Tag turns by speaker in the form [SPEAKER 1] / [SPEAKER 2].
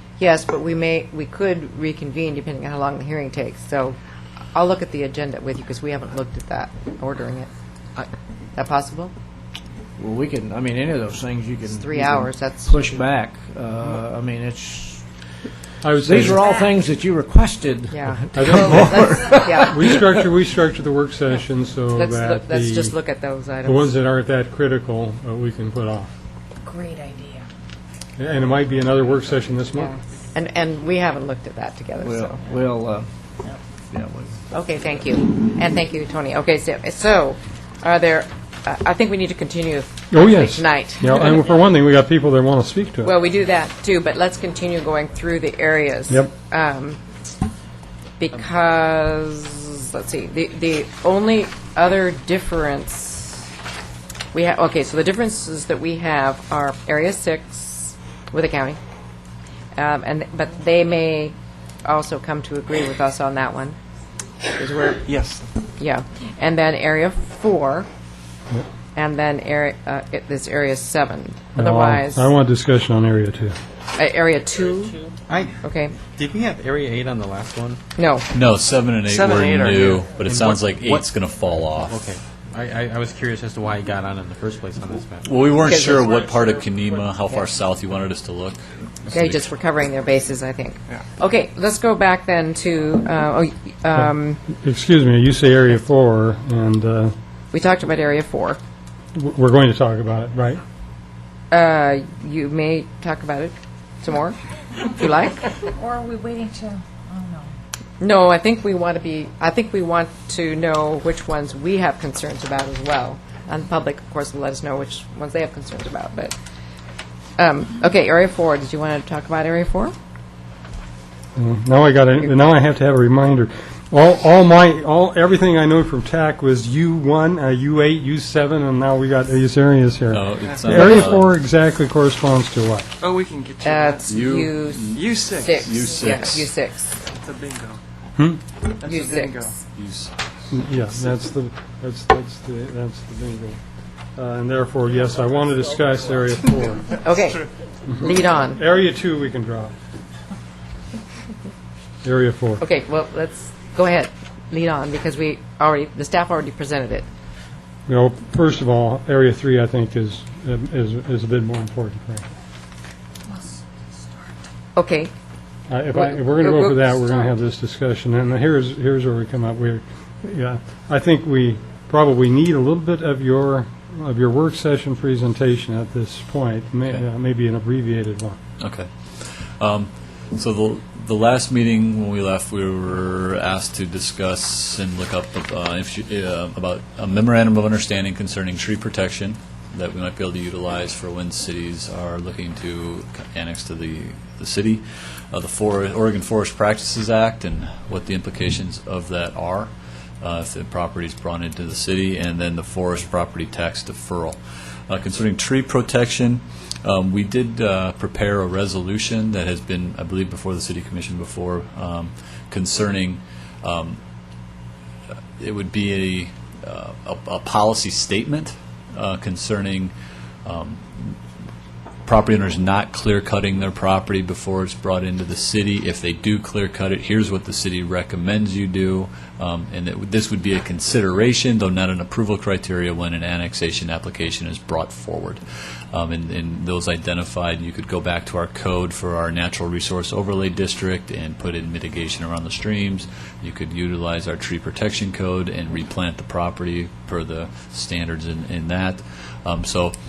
[SPEAKER 1] yes, but we may, we could reconvene depending on how long the hearing takes, so I'll look at the agenda with you because we haven't looked at that, ordering it. Is that possible?
[SPEAKER 2] Well, we can, I mean, any of those things you can.
[SPEAKER 1] three
[SPEAKER 2] you can
[SPEAKER 1] hours, that's-
[SPEAKER 2] Push back, uh, I mean, it's,
[SPEAKER 3] I would say,
[SPEAKER 2] these are all things that you requested.
[SPEAKER 1] Yeah.
[SPEAKER 3] I think
[SPEAKER 1] Yeah,
[SPEAKER 3] we structure, we structure the work session so
[SPEAKER 1] let's, look-
[SPEAKER 3] that
[SPEAKER 1] let's just
[SPEAKER 3] the,
[SPEAKER 1] look at those
[SPEAKER 3] the ones
[SPEAKER 1] items.
[SPEAKER 3] that aren't that critical, uh, we can put off.
[SPEAKER 4] great idea.
[SPEAKER 3] And it might be another work session this
[SPEAKER 1] Yeah.
[SPEAKER 3] month.
[SPEAKER 1] And, and we haven't looked at that together, so.
[SPEAKER 2] We'll, we'll, uh, yeah, we-
[SPEAKER 1] Okay, thank you. And thank you, Tony. Okay, so, so are there, I I think we need to continue.
[SPEAKER 3] Oh, yes.
[SPEAKER 1] Tonight.
[SPEAKER 3] Yeah, and for one thing, we got people that want to speak to it.
[SPEAKER 1] Well, we do that too, but let's continue going through the areas.
[SPEAKER 3] Yep.
[SPEAKER 1] Um, Because, let's see, the, the only other difference we have, okay, so the differences that we have are Area 6 with the county, Um, and, but they may also come to agree with us on that one, because we're,
[SPEAKER 5] Yes.
[SPEAKER 1] yeah, and then Area 4, and then area, uh, it- this Area 7.
[SPEAKER 3] No, I-
[SPEAKER 1] Otherwise,
[SPEAKER 3] I
[SPEAKER 1] uh,
[SPEAKER 3] want discussion on area two.
[SPEAKER 1] Area 2,
[SPEAKER 5] I,
[SPEAKER 1] okay,
[SPEAKER 5] did we have Area 8 on the last one?
[SPEAKER 1] no,
[SPEAKER 6] No, seven and eight
[SPEAKER 5] Seven
[SPEAKER 6] were
[SPEAKER 5] and eight are
[SPEAKER 6] new,
[SPEAKER 5] new.
[SPEAKER 6] but it
[SPEAKER 5] And
[SPEAKER 6] sounds
[SPEAKER 5] what-
[SPEAKER 6] like
[SPEAKER 5] what-
[SPEAKER 6] eight's going to fall off.
[SPEAKER 5] Okay. I, I, I was curious as to why it got on in the first place on this map.
[SPEAKER 6] Well, we weren't
[SPEAKER 1] Because
[SPEAKER 6] sure
[SPEAKER 1] it's
[SPEAKER 6] what part of Kenema, how far south you wanted us to look.
[SPEAKER 1] they just were covering their bases, I think. Okay, let's go back then to, uh, oh, um,
[SPEAKER 3] Excuse me, you say area four, and uh,
[SPEAKER 1] we talked about Area 4.
[SPEAKER 3] w- we're going to talk about it, right?
[SPEAKER 1] Uh, You may talk about it some more, if you like.
[SPEAKER 4] Or are we waiting to, oh, no.
[SPEAKER 1] No, I think we want to be, I think we want to know which ones we have concerns about as well. And the public, of course, will let us know which ones they have concerns about, but, um, okay, Area 4, did you want to talk about Area 4?
[SPEAKER 3] Now I got to, now I have to have a reminder. All, all my, all, everything I know from TAC was U1, uh, U8, U7, and now we got these areas here.
[SPEAKER 6] No, it's not- uh,
[SPEAKER 3] Area four exactly corresponds to what?
[SPEAKER 7] Oh, we can get you. that.
[SPEAKER 1] That's
[SPEAKER 6] You-
[SPEAKER 1] U6.
[SPEAKER 7] U6.
[SPEAKER 6] U6.
[SPEAKER 1] Yeah, U6.
[SPEAKER 7] That's a bingo. That's a bingo.
[SPEAKER 1] U6.
[SPEAKER 6] Use-
[SPEAKER 3] Yeah, that's the, that's, that's the, that's the bingo. Uh, And therefore, yes, I want to discuss area four.
[SPEAKER 1] Okay, lead on.
[SPEAKER 3] Area two, we can drop. Area four.
[SPEAKER 1] Okay, well, let's, go ahead, lead on, because we already, the staff already presented it.
[SPEAKER 3] You know, first of all, area three, I think, is, is, is a bit more important, right?
[SPEAKER 1] Okay,
[SPEAKER 3] Uh, If I, if we're going to go for that, we're going to have this discussion, and here's, here's where we come up, we're, yeah, I think we probably need a little bit of your, of your work session presentation at this point, may- uh, maybe an abbreviated one.
[SPEAKER 6] Okay. Um, So the, the last meeting, when we left, we were asked to discuss and look up uh, if you- uh, about a memorandum of understanding concerning tree protection that we might be able to utilize for when cities are looking to annex to the, the city, uh, the For- Oregon Forest Practices Act, and what the implications of that are uh, if the property is brought into the city, and then the forest property tax deferral. Uh, Concerning tree protection, um, we did uh, prepare a resolution that has been, I believe, before the city commission before, um, concerning, um, it would be a, uh, a, a policy statement uh, concerning um, property owners not clear cutting their property before it's brought into the city. If they do clear cut it, here's what the city recommends you do. Um, And it would- this would be a consideration, though not an approval criteria, when an annexation application is brought forward. Um, And, and those identified, you could go back to our code for our natural resource overlay district and put in mitigation around the streams. You could utilize our tree protection code and replant the property per the standards in, in that. Um, So